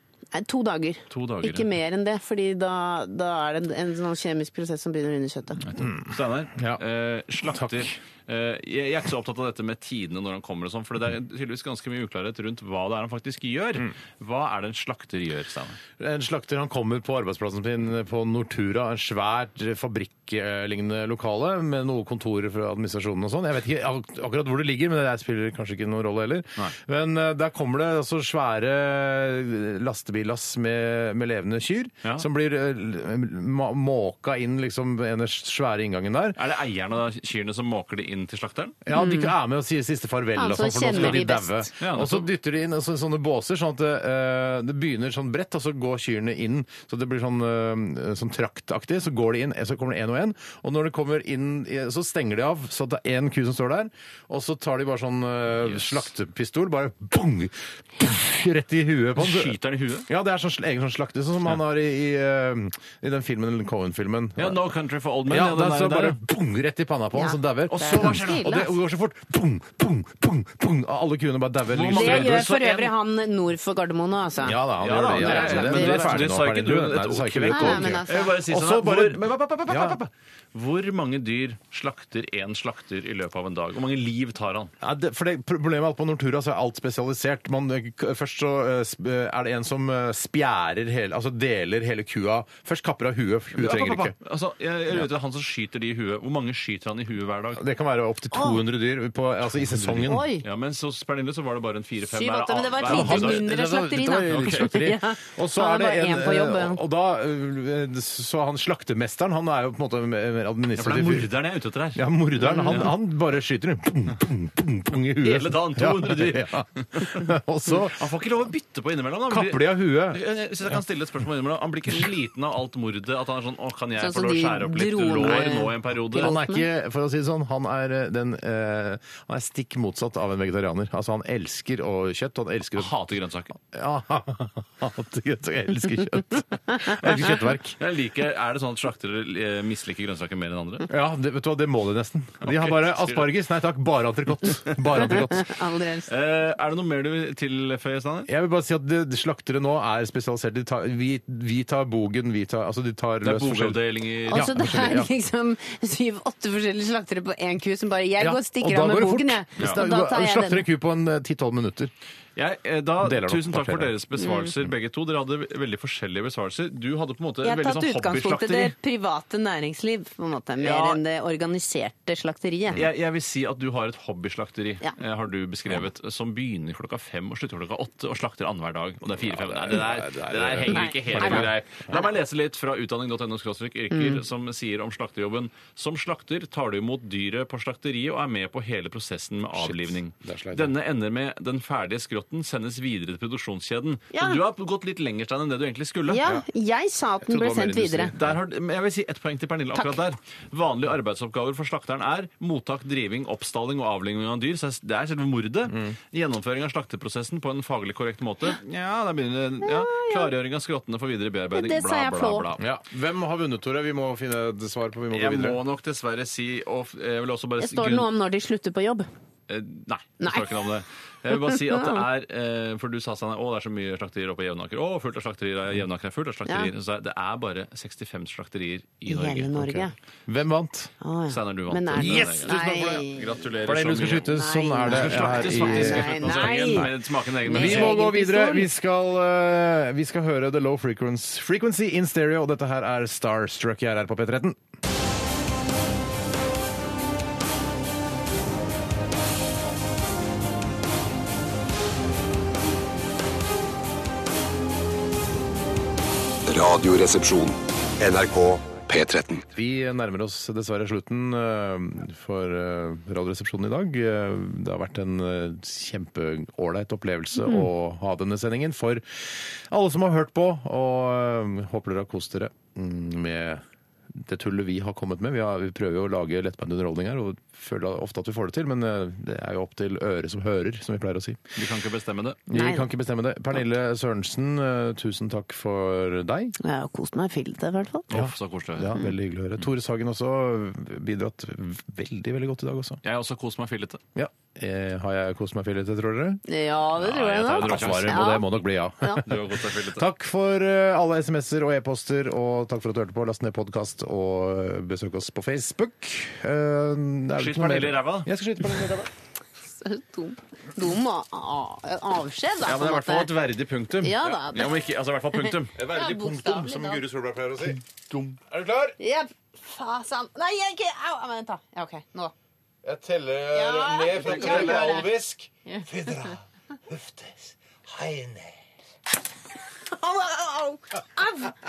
Nei, To dager. To dager, Ikke ja. mer enn det, fordi da, da er det en, en sånn kjemisk prosess som begynner under kjøttet. Steinar, Ja. eh, slakter. Eh, jeg, jeg er ikke så opptatt av dette med tidene når han kommer og sånn, for det er tydeligvis ganske mye uklarhet rundt hva det er han faktisk gjør. Mm. Hva er det en slakter gjør, Steinar? En slakter han kommer på arbeidsplassen sin på Nortura, en svært fabrikklignende lokale med noe kontorer fra administrasjonen og sånn. Jeg vet ikke ak akkurat hvor det ligger, men det spiller kanskje ikke noen rolle heller. Nei. Men eh, der kommer det altså svære lastebillass med, med levende kyr, Ja. som blir eh, ma- måka inn liksom ved den svære inngangen der. Er det eierne av kyrne som måker det inn til slakteren? Ja, de er med og sier siste farvel, Mm. Ja, og så sånn, for nå kjenner skal de de daue. best. Ja, og så nettopp. dytter de inn så, sånne båser, sånn at eh, det begynner sånn bredt, og så går kyrne inn, så det blir sånn, eh, sånn traktaktig, så går de inn, så kommer det en og en, og når det kommer inn, eh, så stenger de av, så det er en ku som står der, og så tar de bare sånn eh, Yes. slaktepistol, bare bong, rett i huet på den. Skyter han i huet? Ja, det er sånn sl- egen sånn slakte, sånn som han har i, i, eh, i den filmen, den Cohen-filmen. Ja, No Country for Old Men. Ja, den det er der- så der, bare ja. bong, rett i panna på han, Ja. som dauer. Og Og så så- Det er ganske ille, og det ass. går så fort. Bong, bong, bong, bong. Og Alle kuene bare dauer. Hvor lyset mange Det rødt. gjør Så for en- øvrig han nord for Gardermoen nå, altså. Ja da, han Ja, gjør da, det. Ja, det er- altså, det er- men det er det ferdig nå, sa ikke Pernille. du, Nei, et det sa ikke ok. vi. Nei, nei, men altså. Jeg vil bare si Og sånn så her, bare- hvor, men, pa, pa, pa, pa, pa, pa, pa. hvor mange dyr slakter én slakter i løpet av en dag? Hvor mange liv tar han? Ja, det, for det, problemet er at på Nortura så er alt spesialisert. Man, k- først så eh, sp- eh, er det en som eh, spjærer hele, altså deler hele kua. Først kapper av huet, huet Ja, pa, trenger pa, pa. ikke. Altså, jeg, jeg vet, han som skyter de i huet, hvor mange skyter han i huet hver dag? Det kan være opptil 200 dyr på, altså i sesongen. Oi! Ja, men så Pernille så var det bare en fire-fem Syv, hver- åtte, men det var et hver lite andre dag. mindre Det var- slakteri, det var da. et lite slakteri. Ja. Og så Han er har det bare en, én på jobb, ja. og da, øh, så han slaktermesteren, han er jo på en måte mer Ja, for det administrativ. er fyr. morderen jeg er ute etter her. Ja, morderen, han, han bare skyter den. Pung, pung, pung, pung i huet. Hele dagen, 200 dyr. Ja, ja. Og så Han får ikke lov å bytte på innimellom. da. Han blir- kapper de av huet. Jeg- jeg- Hvis jeg kan stille et spørsmål innimellom Han blir ikke sliten av alt mordet? At han er sånn 'Å, kan jeg Sånn få som lov å de skjære opp litt drone- lår nå i en periode?' Han er ikke, for å si det sånn, han er, eh, den, eh, han er stikk motsatt av en vegetarianer. Altså, han elsker å kjøtt, og han elsker å... Hater grønnsaker. Ja, hater kjøtt, og jeg elsker kjøtt. Jeg elsker kjøttverk. Jeg liker, Er det sånn at slaktere eh, misliker grønnsaker mer enn andre? Ja, det, vet du hva, det må de nesten. De har Ok, bare sier du. asparges, nei takk, bare antrikott. Bare antrikott. Aller helst. Eh, er det noe mer du vil tilføye, Steinar? Jeg vil bare si at det, det slaktere nå er spesialisert. De tar, vi, vi tar bogen, vi tar Altså, de tar Det er løs forskjell. bokavdeling i Og så det forskjellig, er ja. liksom syv-åtte forskjellige slaktere på én ku som bare 'Jeg Ja, går og og stikker da av med går det boken, fort. jeg'. Ja. Og da tar Du jeg slakter den. en ku på en eh, 10-12 minutter. Jeg, eh, da, Deler det opp, tusen takk for kvarterer. deres besvarelser, begge to. Dere hadde veldig forskjellige besvarelser. Du hadde på en måte Mm. Jeg har veldig tatt sånn utgangspunkt i hobbyslakteri. det private næringsliv, på en måte, mer Ja. enn det organiserte slakteriet. Jeg, jeg vil si at du har et hobbyslakteri, Ja. eh, har du beskrevet, som begynner klokka fem og slutter klokka åtte og slakter annenhver dag. Og det er fire-fem. Nei, det der, det der henger Nei. ikke helt Nei, Mm. på nei. greip. La meg lese litt fra utdanning.no yrker, som sier om slakterjobben. Som slakter tar du imot dyret på slakteriet og er med på hele prosessen med avlivning. det er sleit. Denne ender med den ferdige skrotten sendes videre til produksjonskjeden. Ja. Så du har gått litt lenger Stein, enn det du egentlig skulle. Ja, jeg sa at den ble det var mer sendt industri. videre. Der har, men jeg vil si ett poeng til Pernille akkurat der. Vanlige arbeidsoppgaver for slakteren er mottak, driving, oppstalling og avliving av dyr. Så det er selve mordet. Mm. Gjennomføring av slakteprosessen på en faglig korrekt måte. Ja, der begynner det. Ja, klargjøring av skrottene for videre bearbeiding. Det sa Bla, jeg bla, flå. bla. Ja. Hvem har vunnet, Tore? Vi må finne et svar på. Vi må gå Jeg videre. må nok dessverre si og f- jeg vil også bare Det si- står grunn- noe om når de slutter på jobb. Eh, Nei. Det Nei. står ikke noe om det. Jeg vil bare si at det er eh, For du sa sånn Å, det er så mye slakterier oppe i Jevnaker. Å, fullt av slakterier. ja, Jevnaker er fullt av slakterier. Ja. Så det er bare 65 slakterier i I Norge. hele Norge. Hvem vant? Å, ja. Steinar, du vant. Men er det- Yes! Tusen takk for Nei. det. Gratulerer. For det du så skal mye. skyte, sånn Nei, er det nei. Det slaktes her faktisk i Nei, slutten av sangen nei. med smaken egen Nei. vi medicin. må gå Egen videre. pistol. Vi skal, eh, vi skal høre The Low Frequency, Frequency in Stereo, og dette her er Starstruck i RR på P13. Radioresepsjon. NRK P13. Vi nærmer oss dessverre slutten eh, for eh, Radioresepsjonen i dag. Eh, Det har vært en eh, kjempeålreit opplevelse å ha denne sendingen for alle som har hørt på, og eh, håper dere har kost dere mm, med det tullet vi har kommet med. Vi, har, vi prøver jo å lage lettbeint underholdning her, og føler ofte at vi får det til, men eh, det er jo opp til øret som hører, som vi pleier å si. Vi kan ikke bestemme det. Vi Nei. kan ikke bestemme det. Pernille Sørensen, eh, tusen takk for deg. Jeg har kost meg fint, i hvert fall. Uff, så koselig. Ja, mm. veldig hyggelig å høre. Tore Sagen også bidratt veldig veldig godt i dag også. Jeg har også kost meg fillete. Ja. Eh, har jeg kost meg fillete, tror dere? Ja, det tror Ja, jeg jeg tar en nok. drosje. Svaret Og Ja. det må nok bli ja. Du har kost deg fillete. Takk for eh, alle SMS-er og e-poster, og takk for at du hørte på. Last ned podkast og eh, besøk oss på Facebook. Eh, det er vel Skyt ikke noe mer- Pernille i ræva. Jeg skal skyte Pernille i ræva. Dum, dum a- a- avskjed, Ja, men da. det er i hvert fall et verdig punktum. Ja da, det- Ja, men ikke, altså i hvert fall punktum. verdig punktum, som Guri Solberg pleier å si. Er du klar? Jepp. Fasan. Nei, jeg ikke Au, au, vent, da. Ja, OK. Nå. Jeg teller eh, Ja, ned fra jeg telle gjør det. alvisk. Au, au, au. Au! Au!